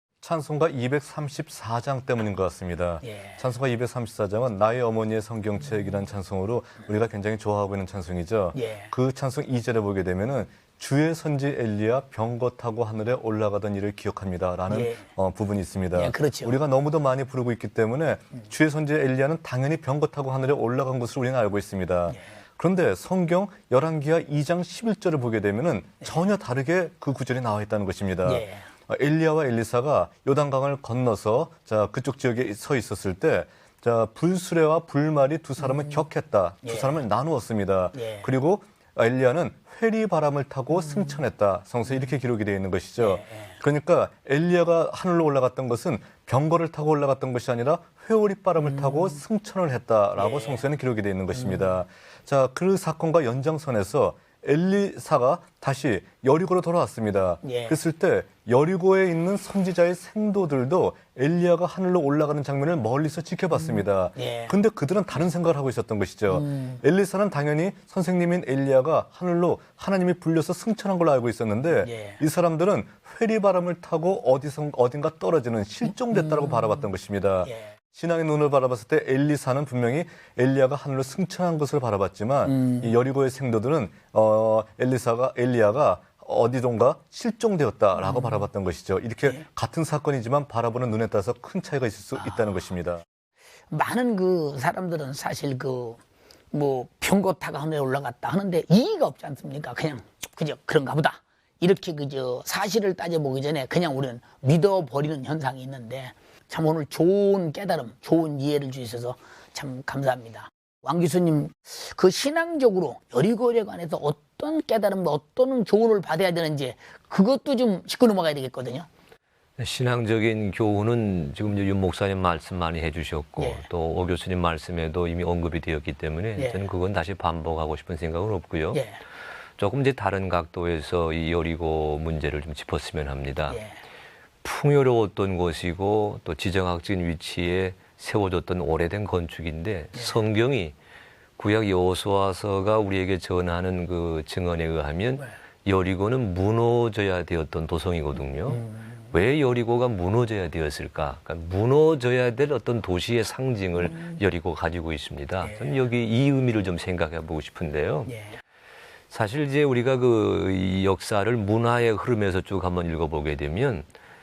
찬송가 234장 때문인 것 같습니다. 예. 찬송가 234장은 나의 어머니의 성경책이라는 찬송으로 우리가 굉장히 좋아하고 있는 찬송이죠. 예. 그 찬송 2절에 보게 되면은 주의 선지 엘리야 병거 타고 하늘에 올라가던 일을 기억합니다라는 예. 어, 부분이 있습니다. 예, 그렇죠. 우리가 너무도 많이 부르고 있기 때문에 주의 선지 엘리야는 당연히 병거 타고 하늘에 올라간 것으로 우리는 알고 있습니다. 예. 그런데 성경 열왕기하 2장 11절을 보게 되면은 전혀 다르게 그 구절이 나와 있다는 것입니다. 예. 어, 엘리야와 엘리사가 요단강을 건너서 자 그쪽 지역에 서 있었을 때. 자 불수레와 불말이 두 사람을 격했다. 두 예. 사람을 나누었습니다. 예. 그리고 엘리야는 회리 바람을 타고 승천했다. 성서에 이렇게 기록이 되어 있는 것이죠. 그러니까 엘리야가 하늘로 올라갔던 것은 병거를 타고 올라갔던 것이 아니라 회오리 바람을 타고 승천을 했다라고 성서에는 기록이 되어 있는 것입니다. 자, 그 사건과 연장선에서 엘리사가 다시 여리고로 돌아왔습니다. 예. 그랬을 때 여리고에 있는 선지자의 생도들도 엘리야가 하늘로 올라가는 장면을 멀리서 지켜봤습니다. 예. 근데 그들은 다른 생각을 하고 있었던 것이죠. 엘리사는 당연히 선생님인 엘리야가 하늘로 하나님이 불려서 승천한 걸로 알고 있었는데 예. 이 사람들은 회리 바람을 타고 어디서 어딘가 떨어지는 실종됐다라고 바라봤던 것입니다. 예. 신앙의 눈을 바라봤을 때 엘리사는 분명히 엘리야가 하늘로 승천한 것을 바라봤지만 이 여리고의 생도들은 어 엘리사가 엘리야가 어디론가 실종되었다라고 바라봤던 것이죠. 이렇게 같은 사건이지만 바라보는 눈에 따라서 큰 차이가 있을 수 있다는 것입니다. 많은 그 사람들은 사실 그뭐 병거 타가 하늘에 올라갔다 하는데 이의가 없지 않습니까? 그냥 그저 그런가 보다. 이렇게 그저 사실을 따져보기 전에 그냥 우리는 믿어버리는 현상이 있는데 참 오늘 좋은 깨달음, 좋은 이해를 주셔서 참 감사합니다. 왕 교수님 그 신앙적으로 여리고에 관해서 어떤 깨달음과 어떤 조언을 받아야 되는지 그것도 좀 짚고 넘어가야 되겠거든요. 신앙적인 교훈은 지금 윤 목사님 말씀 많이 해주셨고 예. 또오 교수님 말씀에도 이미 언급이 되었기 때문에 예. 저는 그건 다시 반복하고 싶은 생각은 없고요. 예, 조금 이제 다른 각도에서 이 여리고 문제를 좀 짚었으면 합니다. 예, 풍요로웠던 곳이고 또 지정학적인 위치에 세워졌던 오래된 건축인데 성경이 구약 여호수아서가 우리에게 전하는 그 증언에 의하면 여리고는 무너져야 되었던 도성이거든요. 왜 여리고가 무너져야 되었을까? 그러니까 무너져야 될 어떤 도시의 상징을 여리고가 가지고 있습니다. 저는 여기 이 의미를 좀 생각해 보고 싶은데요. 예, 사실 이제 우리가 그 이 역사를 문화의 흐름에서 쭉 한번 읽어보게 되면